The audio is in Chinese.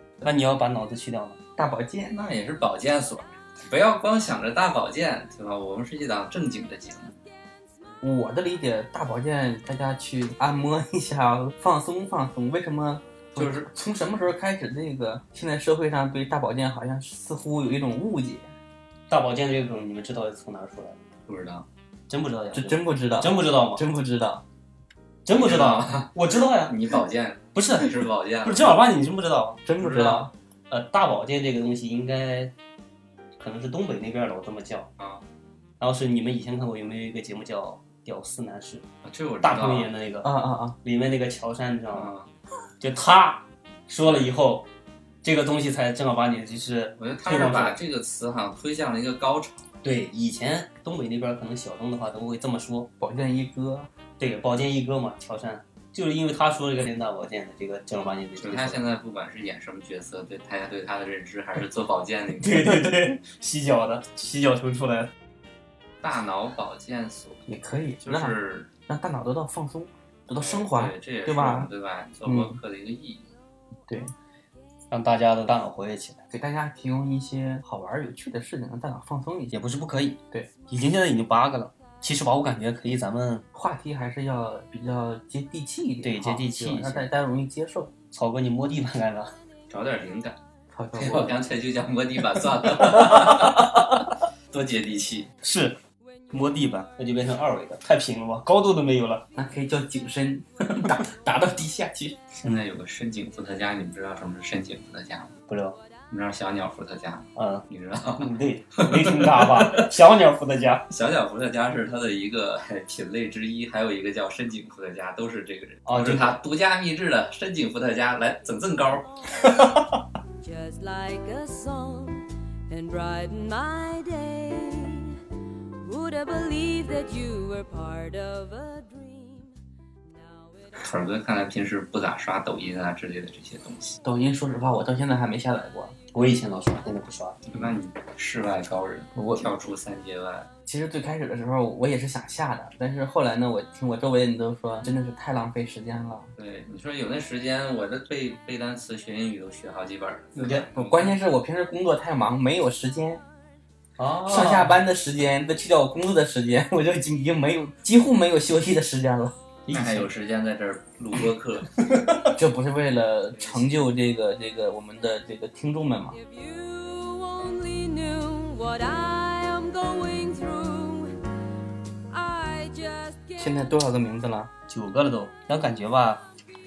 那你要把脑子去掉呢？大保健，那也是保健所，不要光想着大保健，对吧？我们是一档正经的节目。我的理解，大保健大家去按摩一下，放松放松。为什么？就是从什么时候开始，那个现在社会上对大保健好像似乎有一种误解，大保健这个梗你们知道是从哪儿出来的？不知道，真不知道呀？这真不知道，真不知道吗？真不知道。真不知道啊不知道，啊我知道呀， 你保健不是你是保健了，不是正儿八经，你真不知道吗？啊真不不知知道道，呃，大保健这个东西应该可能是东北那边老这么叫啊。然后是你们以前看过有没有一个节目叫《屌丝男士啊这我》，知大道鹏演的那个，啊啊啊！里面那个乔杉，你知道吗？啊，就他说了以后，这个东西才正儿八经，就是我觉得他是把这个词好像推向了一个高潮。对以前东北那边可能小众的话都会这么说，保健一哥，对，保健一哥嘛，乔杉就是因为他说这个练大保健的这个正儿八经的这就个是他现在不管是演什么角色，对大家对他的认知还是做保健那 个对对对，洗脚的洗脚城出来的，大脑保健所，也可以就让是呃让大脑得到放松，得到升华。对，这也啊对是吧我们对吧？做播客的一个意义。让大家的大脑活跃起来，给大家提供一些好玩儿有趣的事情，让大脑放松一也些。不是不可以。对，已经现在已经八个了，其实吧，我感觉可以，咱们话题还是要比较接地气一点，对哈接地气对吧一些让大家容易接受。曹哥你摸地板干啥？找点灵感，好像我我干脆就叫摸地板算了，多接地气。是摸地板，那就变成二维的，太平了吧，高度都没有了。那可以叫景深，打打到地下去。现在有个深井伏特加，你们知道什么是深井伏特加吗？不知道，你们知道小鸟伏特加吗？嗯，你知道吗？嗯对，没听他吧？小鸟伏特加小鸟伏特加是它的一个 哎品类之一，还有一个叫深井伏特加，都是这个人，哦都这是个他独家秘制的深井伏特加，来整增高。 just like a song and brighten my day. Would I believe that you were part of a dream? Now it 腿哥看来平时不咋刷抖音啊之类的这些东西，抖音，说实话，我到现在还没下载过。我以前老刷，现在不刷了。那你世外高人，我跳出三界外，其实最开始的时候，我也是想下的，但是后来呢，我听我周围人都说，真的是太浪费时间了。对你说有那时间，我这背背单词、学英语都学好几本了。你这我关键是我平时工作太忙，没有时间，哦上下班的时间再去掉我工作的时间， 我就已经已经没有几乎没有休息的时间了。 那还有时间在这儿录播客，这不是为了成就这个这个我们的这个听众们嘛？ If you only knew what I am going through, I just can't. 现在多少个名字了？九个了都，但感觉吧，